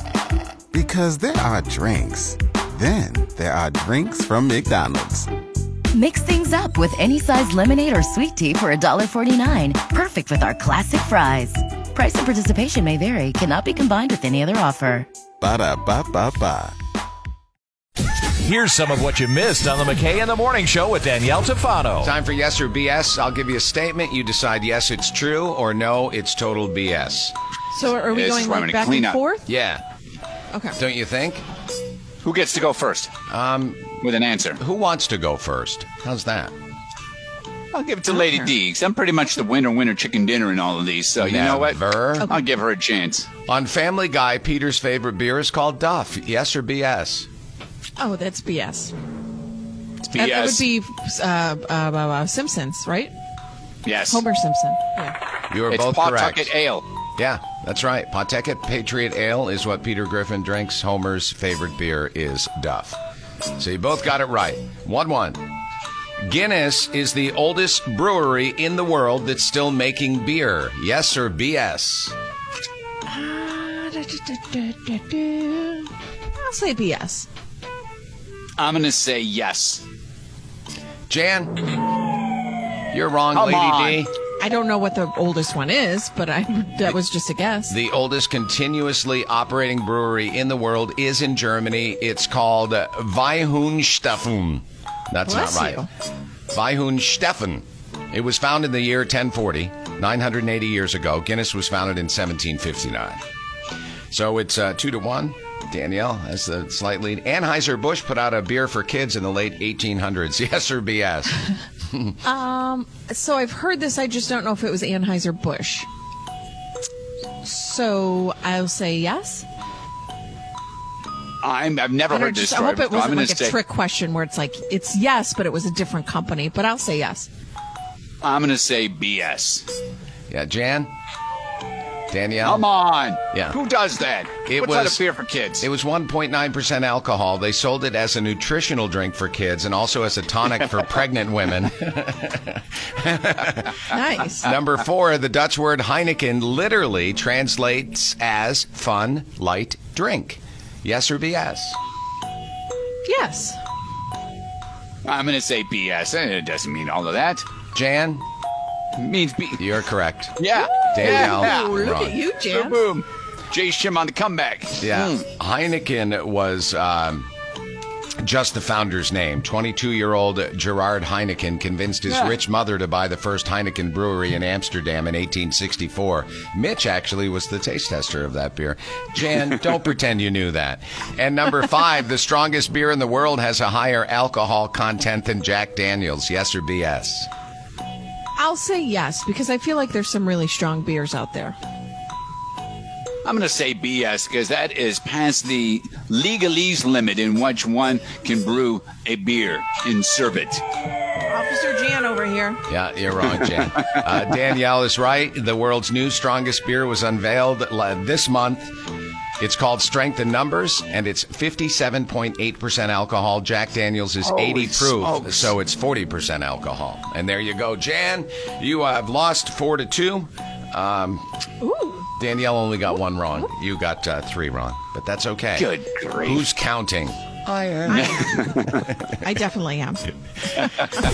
Because there are drinks, then there are drinks from McDonald's. Mix things up with any size lemonade or sweet tea for $1.49. Perfect with our classic fries. Price and participation may vary, cannot be combined with any other offer. Ba da ba ba ba. Here's some of what you missed on the McKay in the Morning Show with Danielle Tafano. Time for yes or BS. I'll give you a statement. You decide yes, it's true, or no, it's total BS. So are we This is going where I'm like gonna back clean and up. forth? Yeah, Okay. don't you think? Who gets to go first? Um, with an answer. Who wants to go first? How's that? I'll give it to Lady D. i I'm pretty much the winner, winner, chicken dinner in all of these. So you know what? Never. I'll give her a chance. On Family Guy, Peter's favorite beer is called Duff. Yes or BS? Oh, that's BS. It's That- BS. That would be uh, uh, uh, uh, Simpsons, right? yes. Homer Simpson. Yeah. You are It's both Pawtucket correct. Ale. Yeah, that's right. Pawtucket Patriot Ale is what Peter Griffin drinks. Homer's favorite beer is Duff. So you both got it right. 1 1. Guinness is the oldest brewery in the world that's still making beer. Yes or BS? I'll say BS. I'm gonna say yes. Jan, you're wrong, Come Lady D. I don't know what the oldest one is, but I that was just a guess. The oldest continuously operating brewery in the world is in Germany. It's called uh, Weihunstefan. That's Bless not right. you. Weihunstefan. It was founded in the year 1040, 980 years ago. Guinness was founded in 1759. So it's uh, two to one. Danielle has the slight lead. Anheuser-Busch put out a beer for kids in the late 1800s. Yes or BS? Um, So I've heard this. I just don't know if it was Anheuser Busch. So I'll say yes. I'm, I've never I, heard don't this just, I story. hope it before. wasn't I'm gonna like a say trick question where it's like it's yes, but it was a different company. But I'll say yes. I'm gonna say BS. Yeah, Jan? Danielle? Come on. Yeah. Who does that? It What's out was- a beer for kids? It was 1.9% alcohol. They sold it as a nutritional drink for kids and also as a tonic for pregnant women. Uh, Nice. Number four, the Dutch word Heineken literally translates as fun, light drink. Yes or BS? yes. I'm gonna say BS. Eh, It doesn't mean all of that. Jan, It means B. you're correct. Yeah. Danielle. Yeah. Ooh, look wrong. at you, Boom, Jan. boom. Jay Shim on the comeback. Yeah. Mm. Heineken was um, just the founder's name. 22 year old Gerard Heineken convinced his Yeah. rich mother to buy the first Heineken brewery in Amsterdam in 1864. Mitch actually was the taste tester of that beer. Jan, don't pretend you knew that. And number five, the strongest beer in the world has a higher alcohol content than Jack Daniels. Yes or BS? I'll say yes because I feel like there's some really strong beers out there. I'm going to say BS because that is past the legalese limit in which one can brew a beer and serve it. Officer Jan over here. Yeah, you're wrong, Jan. uh, Danielle is right. The world's new strongest beer was unveiled la- this month. It's called Strength in Numbers, and it's 57.8% alcohol. Jack Daniels is 80 proof, so it's 40% alcohol. And there you go, Jan. You have lost four to two. Um, Ooh. Danielle only got one wrong. You got uh, three wrong, but that's okay. Good grief. Who's counting? I definitely am.